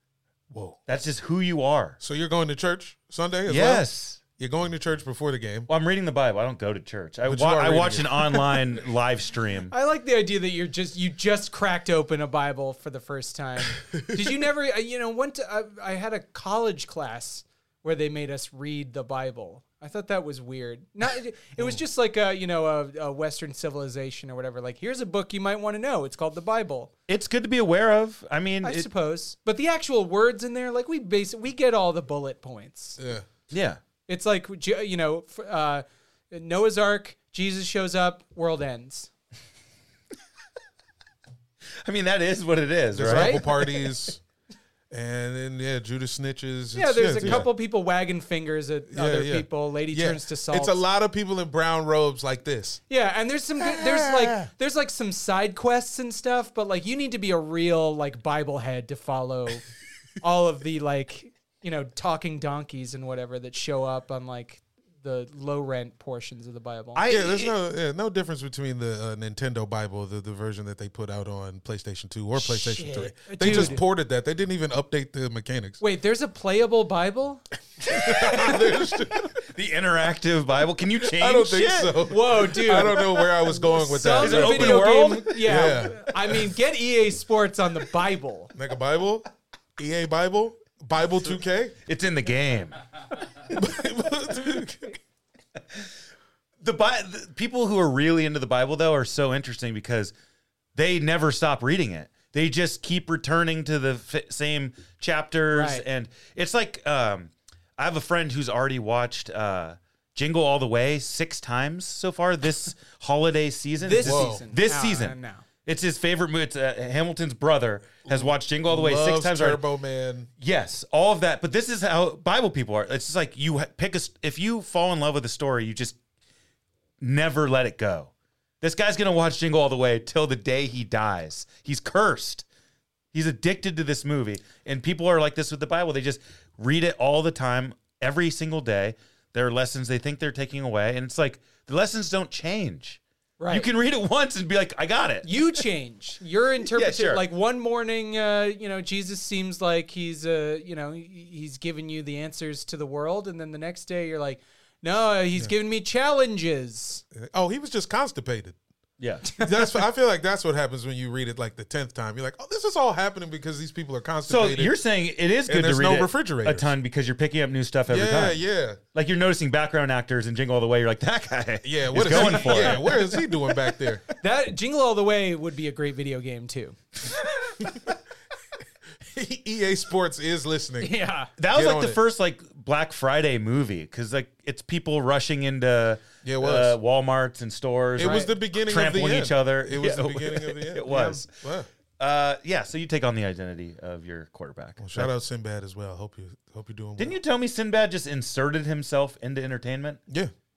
whoa. That's just who you are. So you're going to church Sunday as well? Yes. You're going to church before the game. Well, I'm reading the Bible. I don't go to church. I, But wa- you are I watch an reading online live stream. I like the idea that you're just you just cracked open a Bible for the first time. Did you never? uh, You know, went to, I, I had a college class where they made us read the Bible. I thought that was weird. Not it, it was just like a you know a, a Western civilization or whatever. Like here's a book you might want to know. It's called the Bible, It's good to be aware of. I mean, I it- suppose. But the actual words in there, like we base we get all the bullet points. Yeah. yeah. It's like Je- you know f- uh, Noah's Ark. Jesus shows up. World ends. I mean, that is what it is, There's right? apple parties. And then yeah, Judas snitches. Yeah, It's- there's a it's- couple people wagging fingers at other yeah. people. Lady Yeah. turns to salt. It's a lot of people in brown robes like this. Yeah, and there's some good, there's Ah. like there's like some side quests and stuff, but like you need to be a real like Bible head to follow all of the like you know talking donkeys and whatever that show up on like the low rent portions of the Bible. I, Yeah, there's no yeah, no difference between the uh, Nintendo Bible, the, the version that they put out on PlayStation 2 or PlayStation Shit. 3. They just Dude. ported that. They didn't even update the mechanics. Wait, there's a playable Bible? the interactive Bible. Can you change? I don't think shit? so. Whoa, dude. I don't know where I was going with that. Is it open world? yeah. Yeah. I mean, get EA Sports on the Bible. Like a Bible? EA Bible? Bible 2K? It's in the game. the, Bi- the people who are really into the Bible though are so interesting because they never stop reading it. They just keep returning to the f- same chapters, Right. and it's like um, I have a friend who's already watched uh, Jingle All the Way six times so far this holiday season. This Whoa. season. This No, season. no. It's his favorite movie. It's uh, Hamilton's brother has watched Jingle All the Way six Loves times. already. Turbo Man. Yes, all of that. But this is how Bible people are. It's just like you ha- pick a. st- If you fall in love with a story, you just never let it go. This guy's gonna watch Jingle all the way till the day he dies. He's cursed. He's addicted to this movie, and people are like this with the Bible. They just read it all the time, every single day. There are lessons they think they're taking away, and it's like the lessons don't change. Right. You can read it once and be like, "I got it." you change your interpretation. sure. Like one morning, uh, you know, Jesus seems like he's, uh, you know, he- he's giving you the answers to the world, and then the next day you're like, no, uh, he's giving me challenges. Oh, he was just constipated. yeah. That's I feel like that's what happens when you read it like the tenth time. You're like, oh, this is all happening because these people are So constipated. you're saying it is good to there's read no it a refrigerators. ton because you're picking up new stuff every yeah, time. yeah, Like you're noticing background actors and Jingle All the Way. You're like, that guy. yeah. is What is going he, for? Yeah, it. where is he doing back there? That Jingle All the Way would be a great video game too. EA E Sports is listening. Yeah, That was Get like on the it. first like Black Friday movie because like it's people rushing into Yeah, it was. Uh, WalMarts and stores. It was right? the beginning trampling of the end. each other. It was Yeah, the beginning of the end. it was. Wow. Uh, yeah. So you take on the identity of your quarterback. Well, shout out Sinbad as well. Hope you hope you're doing. Didn't you tell me Sinbad just inserted himself into entertainment? Yeah.